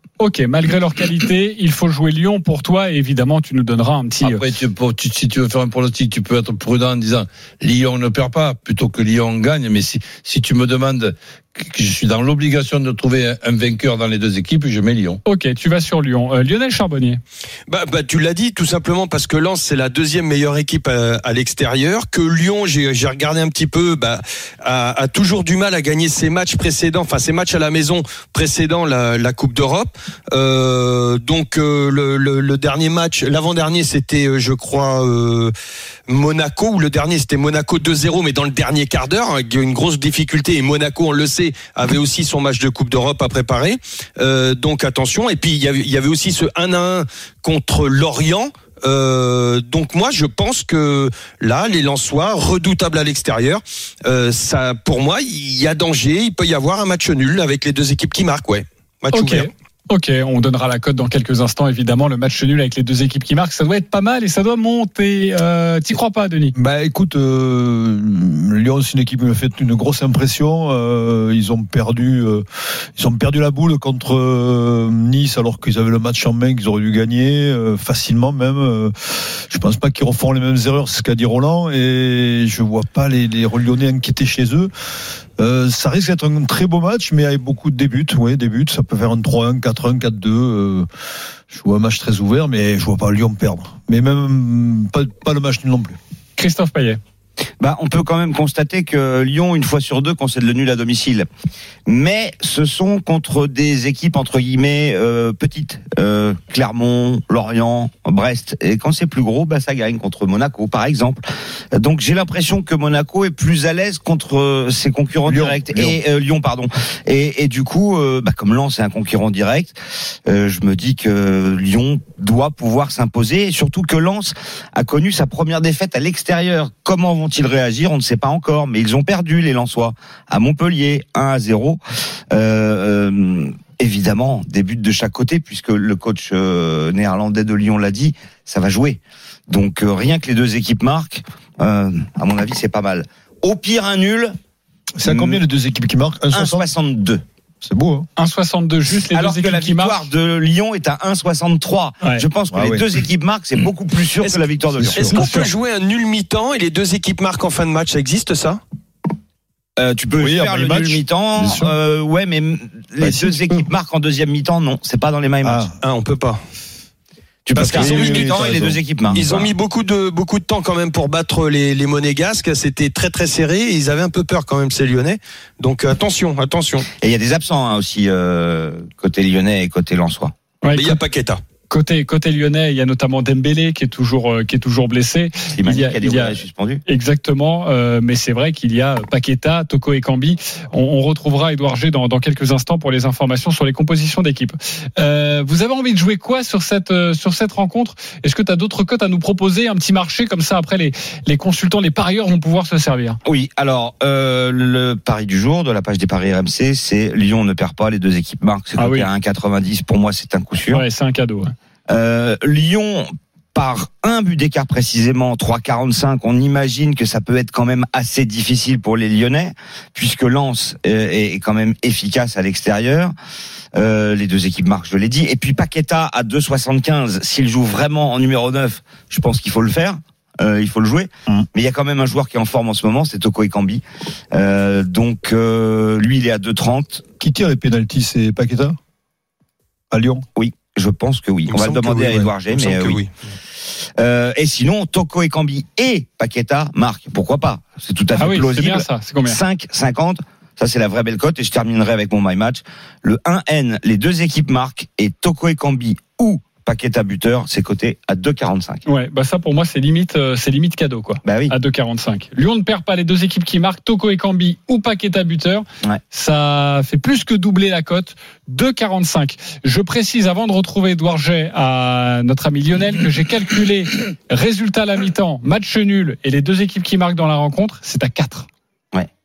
Ok, malgré leur qualité, il faut jouer Lyon pour toi et évidemment tu nous donneras un petit... Après, tu, pour- tu- si tu veux faire un pronostic, tu peux être prudent en disant Lyon ne perd pas plutôt que Lyon gagne. Mais si, si tu me demandes que je suis dans l'obligation de trouver un- un vainqueur dans les deux équipes, je mets Lyon. euh, Ok, tu vas sur Lyon. Euh, Lionel Charbonnier. Bah, bah, tu l'as dit, tout simplement parce que Lens c'est la deuxième meilleure équipe euh, à, à l'extérieur. Que Lyon, j'ai j'ai regardé un petit peu, bah, a, a toujours du mal à gagner ses matchs précédents, enfin ses matchs à la maison précédant la, la Coupe d'Europe. Euh, donc euh, le, le- le dernier match, l'avant-dernier, c'était, euh, je crois, euh, Monaco ou le dernier, c'était Monaco 2-0, mais dans le dernier quart d'heure, hein, il y a eu une grosse difficulté. Et Monaco, on le sait, avait aussi son match de Coupe d'Europe à préparer. Euh, donc attention. Et puis il y avait, il y avait aussi ce 1-1 contre Lorient. Euh, donc moi je pense que là les Lensois redoutables à l'extérieur, euh, ça pour moi il y a danger, il peut y avoir un match nul avec les deux équipes qui marquent, ouais. Match Ok. ouvert. Ok, on donnera la cote dans quelques instants, évidemment. Le match nul avec les deux équipes qui marquent, ça doit être pas mal et ça doit monter. Euh, T'y crois pas, Denis Bah écoute, euh, Lyon c'est une équipe qui m'a fait une grosse impression. Euh, ils ont perdu, euh, ils ont perdu la boule contre euh, Nice alors qu'ils avaient le match en main, qu'ils auraient dû gagner euh, facilement même. Euh, je pense pas qu'ils refont les mêmes erreurs, c'est ce qu'a dit Roland, et je vois pas les, les Lyonnais inquiétés chez eux. Euh, ça risque d'être un très beau match, mais avec beaucoup de débuts. Oui, des buts, ça peut faire un 3-1, 4-1, 4-2. euh, je vois un match très ouvert, mais je vois pas Lyon perdre. Mais même pas, pas le match nul non plus. Christophe Payet. Bah, on peut quand même constater que Lyon, une fois sur deux, concède le nul à domicile. Mais ce sont contre des équipes entre guillemets euh, petites, Euh, Clermont, Lorient, Brest. Et quand c'est plus gros, bah, ça gagne contre Monaco, par exemple. Donc j'ai l'impression que Monaco est plus à l'aise contre euh, ses concurrents Lyon, directs Lyon. et euh, Lyon, pardon. Et, et du coup, euh, bah, comme Lens est un concurrent direct, euh, je me dis que Lyon doit pouvoir s'imposer. Et surtout que Lens a connu sa première défaite à l'extérieur. Comment vont-ils réagir On ne sait pas encore, mais ils ont perdu les Lensois à Montpellier 1 à 0. Euh, euh, évidemment, des buts de chaque côté, puisque le coach euh, néerlandais de Lyon l'a dit, ça va jouer. Donc euh, rien que les deux équipes marquent, euh, à mon avis, c'est pas mal. Au pire, un nul, C'est à Hmm. combien les deux équipes qui marquent 1,60 1,62. C'est beau, hein 1,62, juste les Alors deux que équipes la qui marquent. victoire de Lyon est à 1,63. Ouais. Je pense que Ah les ouais. deux équipes marquent, c'est beaucoup plus sûr Est-ce- que la victoire de Lyon. Est-ce qu'on Bien sûr. peut jouer un nul mi-temps et les deux équipes marquent en fin de match Ça existe ça Euh, tu peux Oui, faire avant le les nul matchs, mi-temps. bien sûr. euh, ouais, mais m- les Bah, si, deux tu peux. équipes marquent en deuxième mi-temps. Non, c'est pas dans les mêmes matchs. Ah, Ah, on peut pas. Tu peux parce faire qu'ils le ont nul mis- mi-temps t'as et les raison. deux Ah, équipes marquent. Ils ont mis beaucoup de beaucoup de temps quand même pour battre les, les monégasques. C'était très très serré. Et ils avaient un peu peur quand même ces Lyonnais. Donc euh, attention, attention. Et il y a des absents hein, aussi euh, côté lyonnais et côté lensois. Ouais, Mais il y a Paqueta. côté, côté lyonnais, il y a notamment Dembélé qui est toujours, euh, qui est toujours blessé. Il y a, il y a- suspendu. Exactement, euh, mais c'est vrai qu'il y a Paqueta, Toko et Cambi. On, on retrouvera Edouard G dans, dans quelques instants pour les informations sur les compositions d'équipe. Euh, vous avez envie de jouer quoi sur cette euh, sur cette rencontre Est-ce que tu as d'autres cotes à nous proposer Un petit marché comme ça après les les consultants, les parieurs vont pouvoir se servir. Oui, alors euh, le pari du jour de la page des paris RMC, c'est Lyon ne perd pas, les deux équipes marquent. C'est Ah donc oui. à 1,90. Pour moi, c'est un coup sûr. Ouais, c'est un cadeau. ouais. Euh, Lyon par un but d'écart précisément, 3,45, on imagine que ça peut être quand même assez difficile pour les Lyonnais, puisque Lens euh, est est quand même efficace à l'extérieur. Euh, les deux équipes marquent, je l'ai dit. Et puis Paqueta à 2,75, s'il joue vraiment en numéro 9, je pense qu'il faut le faire. Euh, il faut le jouer, Mmh. mais il y a quand même un joueur qui est en forme en ce moment, c'est Toko Ekambi. Euh, donc euh, lui, il est à 2,30. qui tire les pénalties C'est Paqueta À Lyon Je pense que oui. on Il me va le semble que demander oui, à ouais. Edouard Il G, me mais semble euh, que oui. oui. Euh, et sinon, Toko et Cambi et Paqueta marquent. Pourquoi pas C'est tout à fait Ah oui, c'est bien plausible. ça. C'est combien 5,50. Ça, c'est la vraie belle cote. Et je terminerai avec mon My Match. Le 1N, les deux équipes marquent. Et Toko et Cambi ou Paqueta buteur, c'est coté à 2,45. Ouais, bah ça pour moi c'est limite euh, c'est limite cadeau quoi. Bah oui. à 2,45. Lyon ne perd pas les deux équipes qui marquent, Toko et Cambi ou Paqueta buteur. Ouais. Ça fait plus que doubler la cote, 2,45. Je précise avant de retrouver Edouard Jay à notre ami Lionel que j'ai calculé résultat à la mi-temps, match nul et les deux équipes qui marquent dans la rencontre, c'est à 4. Ouais.